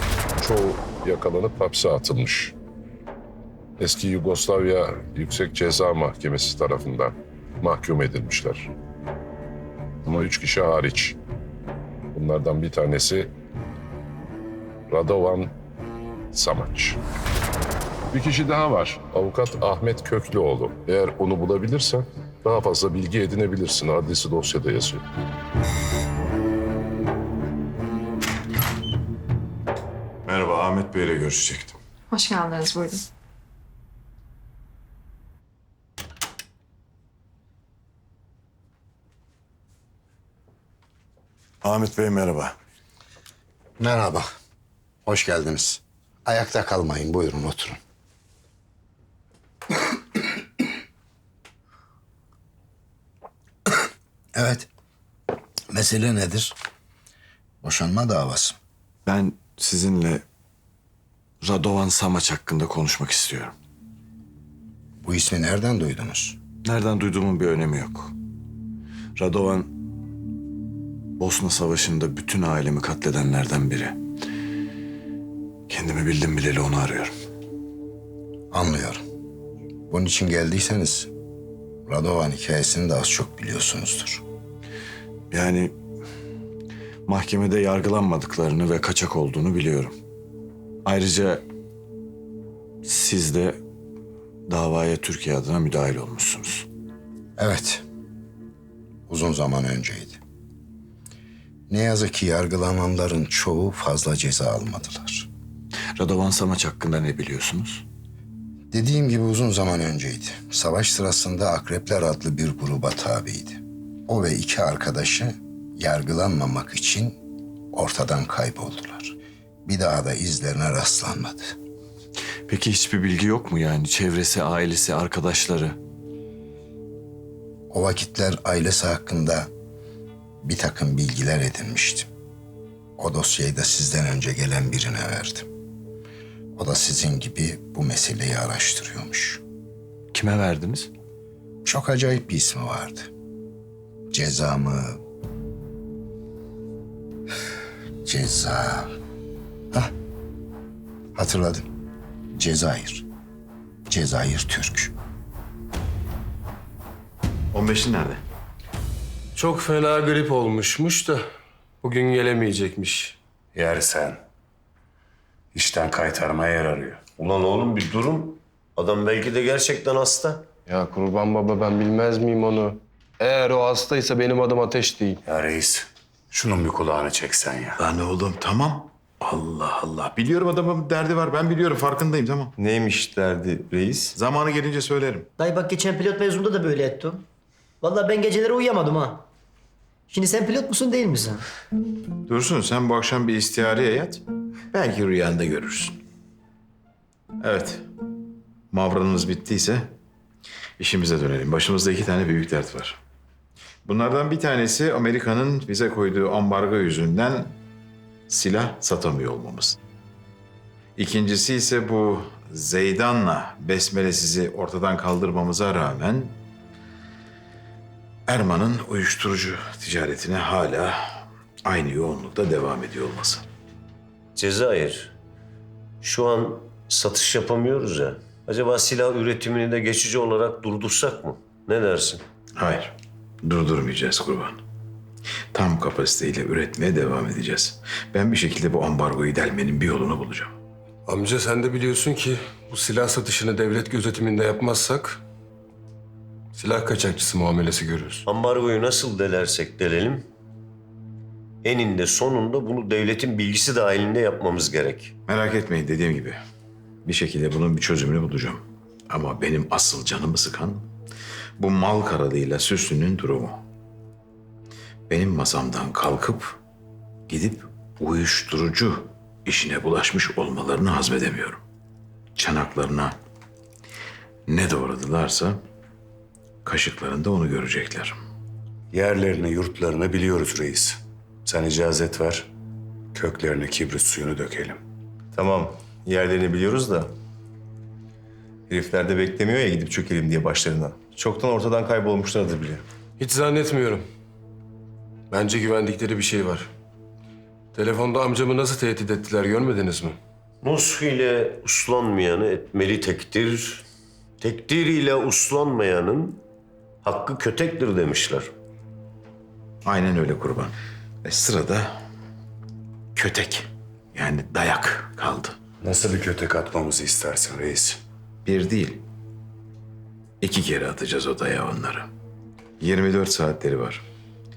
Çoğu yakalanıp hapse atılmış. Eski Yugoslavya Yüksek Ceza Mahkemesi tarafından mahkum edilmişler. Ama üç kişi hariç. Bunlardan bir tanesi Radovan Samaç. Bir kişi daha var. Avukat Ahmet Köklüoğlu. Eğer onu bulabilirsen daha fazla bilgi edinebilirsin. Adresi dosyada yazıyor. Merhaba, Ahmet Bey'le görüşecektim. Hoş geldiniz, buyurun. Ahmet Bey merhaba. Merhaba. Hoş geldiniz. Ayakta kalmayın. Buyurun oturun. Evet. Mesele nedir? Boşanma davası. Ben sizinle Radovan Samaç hakkında konuşmak istiyorum. Bu ismi nereden duydunuz? Nereden duyduğumun bir önemi yok. Radovan Bosna Savaşı'nda bütün ailemi katledenlerden biri. Kendimi bildim bileli onu arıyorum. Anlıyorum. Bunun için geldiyseniz Radovan hikayesini de az çok biliyorsunuzdur. Yani mahkemede yargılanmadıklarını ve kaçak olduğunu biliyorum. Ayrıca siz de davaya Türkiye adına müdahil olmuşsunuz. Evet. Uzun zaman önceydi. Ne yazık ki yargılananların çoğu fazla ceza almadılar. Radovan Samaç hakkında ne biliyorsunuz? Dediğim gibi uzun zaman önceydi. Savaş sırasında Akrepler adlı bir gruba tabiydi. O ve iki arkadaşı yargılanmamak için ortadan kayboldular. Bir daha da izlerine rastlanmadı. Peki hiçbir bilgi yok mu yani? Çevresi, ailesi, arkadaşları? O vakitler ailesi hakkında bir takım bilgiler edinmiştim. O dosyayı da sizden önce gelen birine verdim. O da sizin gibi bu meseleyi araştırıyormuş. Kime verdiniz? Çok acayip bir ismi vardı. Ceza mı? Ceza. Hah. Hatırladım. Cezayir. Cezayir Türk. 15'i nerede? Çok fena grip olmuşmuş da bugün gelemeyecekmiş. Yer sen. İşten kaytarmaya yer arıyor. Ulan oğlum bir durun. Adam belki de gerçekten hasta. Ya kurban baba ben bilmez miyim onu? Eğer o hastaysa benim adım Ateş değil. Ya reis, şunun bir kulağını çeksen ya. Lan oğlum tamam. Allah Allah. Biliyorum adamın derdi var. Ben biliyorum farkındayım tamam. Neymiş derdi reis? Zamanı gelince söylerim. Dayı bak geçen pilot mevzumda da böyle etti o. Vallahi ben geceleri uyuyamadım ha. Şimdi sen pilot musun değil misin? Dursun sen bu akşam bir istihareye yat. Belki rüyanda görürsün. Evet. Mavranımız bittiyse işimize dönelim. Başımızda iki tane büyük dert var. Bunlardan bir tanesi Amerika'nın bize koyduğu ambargo yüzünden silah satamıyor olmamız. İkincisi ise bu Zeydan'la Besmele sizi ortadan kaldırmamıza rağmen Erman'ın uyuşturucu ticaretine hala aynı yoğunlukta devam ediyor olması. Cezayir. Şu an satış yapamıyoruz ya. Acaba silah üretimini de geçici olarak durdursak mı? Ne dersin? Hayır, durdurmayacağız kurban. Tam kapasiteyle üretmeye devam edeceğiz. Ben bir şekilde bu ambargoyu delmenin bir yolunu bulacağım. Amca sen de biliyorsun ki bu silah satışını devlet gözetiminde yapmazsak silah kaçakçısı muamelesi görürüz. Ambargoyu nasıl delersek delelim. Eninde sonunda bunu devletin bilgisi dahilinde yapmamız gerek. Merak etmeyin dediğim gibi. Bir şekilde bunun bir çözümünü bulacağım. Ama benim asıl canımı sıkan bu mal karalığıyla Süslü'nün durumu. Benim masamdan kalkıp gidip uyuşturucu işine bulaşmış olmalarını hazmedemiyorum. Çanaklarına ne doğradılarsa kaşıklarında onu görecekler. Yerlerini, yurtlarını biliyoruz reis. Sen icazet ver, köklerine kibrit suyunu dökelim. Tamam, yerlerini biliyoruz da... Herifler de beklemiyor ya gidip çökelim diye başlarına. Çoktan ortadan kaybolmuşlardır bile. Hiç zannetmiyorum. Bence güvendikleri bir şey var. Telefonda amcamı nasıl tehdit ettiler görmediniz mi? Nush ile uslanmayanı etmeli tekdir. Tekdir ile uslanmayanın hakkı kötektir demişler. Aynen öyle kurban. E sırada kötek yani dayak kaldı. Nasıl bir kötek atmamızı istersin reis? Bir değil. iki kere atacağız o dayağı onlara. 24 saatleri var.